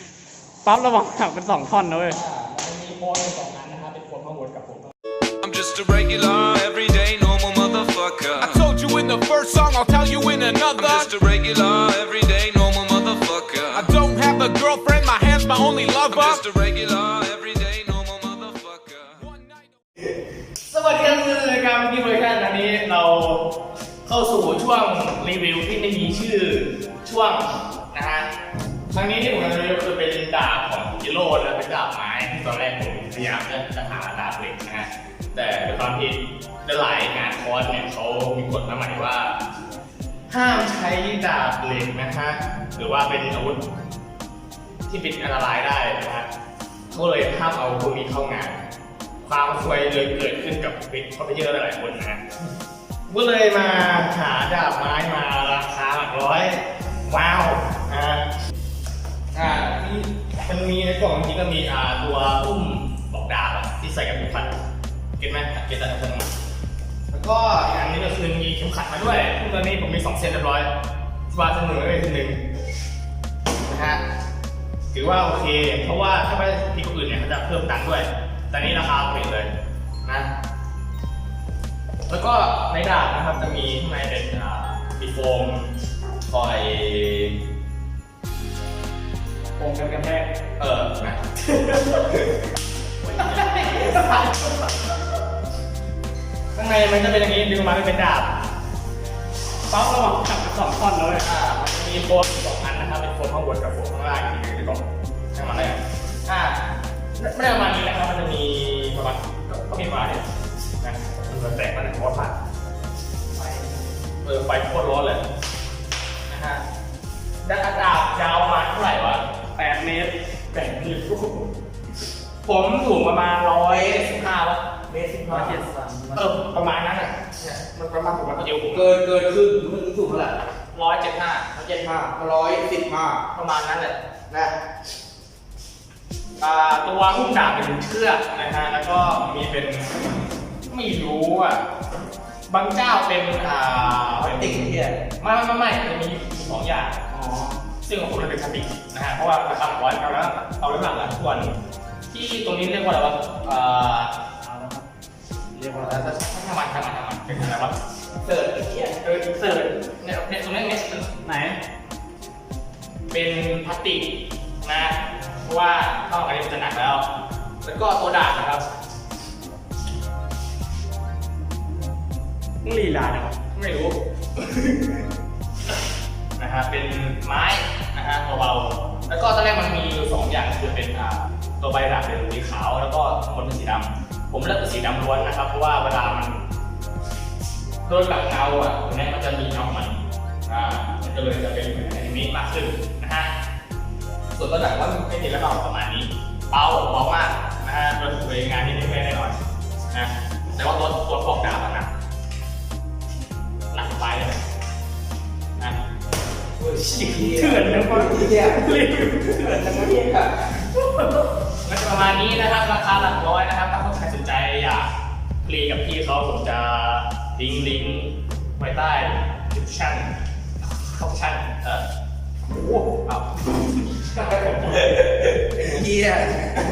ปั๊บระวังหักเป็นสองท่อนนะเว้ยอ่ามันจะมีโคนอยู่สองอันนะครับเป็นโคนข้างบนกับโคนข้าง I'm just a regular, everyday, normal motherfucker. I told you in the first song, I'll tell you in I'm another. just a regular, everyday, normal motherfucker. I don't have a girlfriend, my hand's my only I'm lover. just a regular, everyday, normal motherfucker. One night- สวัสดีครับคือรายการพี่เวอร์ชันอันนี้เราเข้าสู่ช่วงรีวิวที่ไม่มีชื่อ ช่วงนะฮะครั้งนี้ที่ผมจะรีวิวคือเป็นดาบของกิโลนะเป็นดาบไม้ที่ตอนแรกผมพยายามจะจะหาดาบเหล็กนะฮะแต่ด้วยความที่หลายงานคอร์สเนี่ยเขามีกฎมาใหม่ว่า ห้ามใช้ดาบเหล็กนะฮะหรือว่าเป็นอาวุธที่เป็นอันตรายได้นะฮะก็เลยห้ามเอาพวกนี้เข้างาน ความซวยเลยเกิดขึ้นกับวิทย์เพราะไปเยอะหลายคนนะฮะก็เลยมาหาดาบไม้มาราคาหลักร้อย ว้าวอ่าอ่านี่มันมีในกล่องจริงก็มีอ่าตัวอุ้มบอกดาบอะที่ใส่กับเข็มขัดเก็ตไหมเก็ตแต่ละคนมาแล้วก็อีกอันนี้ก็คือมีเข็มขัดมาด้วยตอนนี้ผมมีสองเซตเรียบร้อยว่าเสมอเลยทีหนึ่งนะฮะถือว่าโอเค เพราะว่าถ้าไปที่อื่นเนี่ยเขาจะเพิ่มตังค์ด้วย แต่นี่ราคาเปลี่ยนเลยนะแล้วก็ในดาบนะครับจะมีข้างในเป็นอ่ามีโฟมคอย งกันกระแทกเออนะข้างในมันจะเป็นอย่างนี้ดึงมาเป็นดาบปั๊บระหว่างจับสองท่อนนะเว้ยอ่ามันจะมีโคนสองอันนะครับเป็นโคนข้างบนกับโคนข้างล่างที่อยู่ในกล่องช่างมันเลยอ่าไม่ได้ประมาณนี้นะครับ ผมสูงประมาณร้อยสิบห้าวะเมตรสิบร้ห้าอยเจ็ดสามเออประมาณนั้นอะเนี่ยมันประมาณผมว่าเดียวผมเกินเกินครึ่งมึงสูงเท่าไหร่ร้อยเจ็ดห้าร้อยเจ็ดห้าร้อยสิบห้าประมาณนั้นแหละนะอ่าตัวหุ้มดาบเป็นเชือกนะฮะแล้วก็มีเป็นไม่รู้อะบางเจ้าเป็นอ่าพลาสติกเฮียไม่ไม่ไม่ไม่จะมีสองอย่างอ๋อซึ่งของผมเป็นพลาสติกนะฮะเพราะว่าราคาร้อยเอาแล้วเอาแล้วหลังละทุกวัน ที่ตรงนี้เรียกว่าอะไรวะอ่าเอาแล้วครับเรียกว่าอะไรถ้าถ้ามันถ้ามันถ้ามันเป็นอะไรวะเสิร์ฟไอ้เฮียเออเสิร์ชเนี่ยเนี่ยตรงนี้เนี่ยไหน เป็นพลาสติกนะเพราะว่าเข้ากับอันนี้มันจะหนักแล้ว แล้วก็ตัวดาบนะครับมึงลีลาเนี่ยวะไม่รู้ นะฮะเป็นไม้นะฮะเบาๆแล้วก็ตอนแรกมันมีอยู่สองอย่างคือเป็นอ่า ตัวใบดาบเป็นสีขาวแล้วก็ข้างบนเป็นสีดำผมเลือกเป็นสีดำล้วนนะครับ เพราะว่าเวลามันโดนแบบเงาอะตรงนี้มันจะมีเงาของมันอ่ามันก็เลยจะเป็นเหมือนอนิเมะมากขึ้นนะฮะส่วนตัวหนังว่าไม่มีแล้วเราประมาณนี้เบาเบามากนะฮะโดยสวยงานที่ไม่แน่นอนนะแต่ว่าตัวตัวปอกดาบอะหนักหนักไปเลยนะโอ้ยเฮียเถื่อนนะมั้งเฮียเถื่อนจังวะเฮีย ณนี้นะครับราคาหลักร้อยนะครับถ้าใครสนใจอยากพลีกับพี่เขาผมจะลิงก์ลิงก์ไว้ใต้ดิสชั่นคอปชั่นเออโอ้โหเอาเฮีย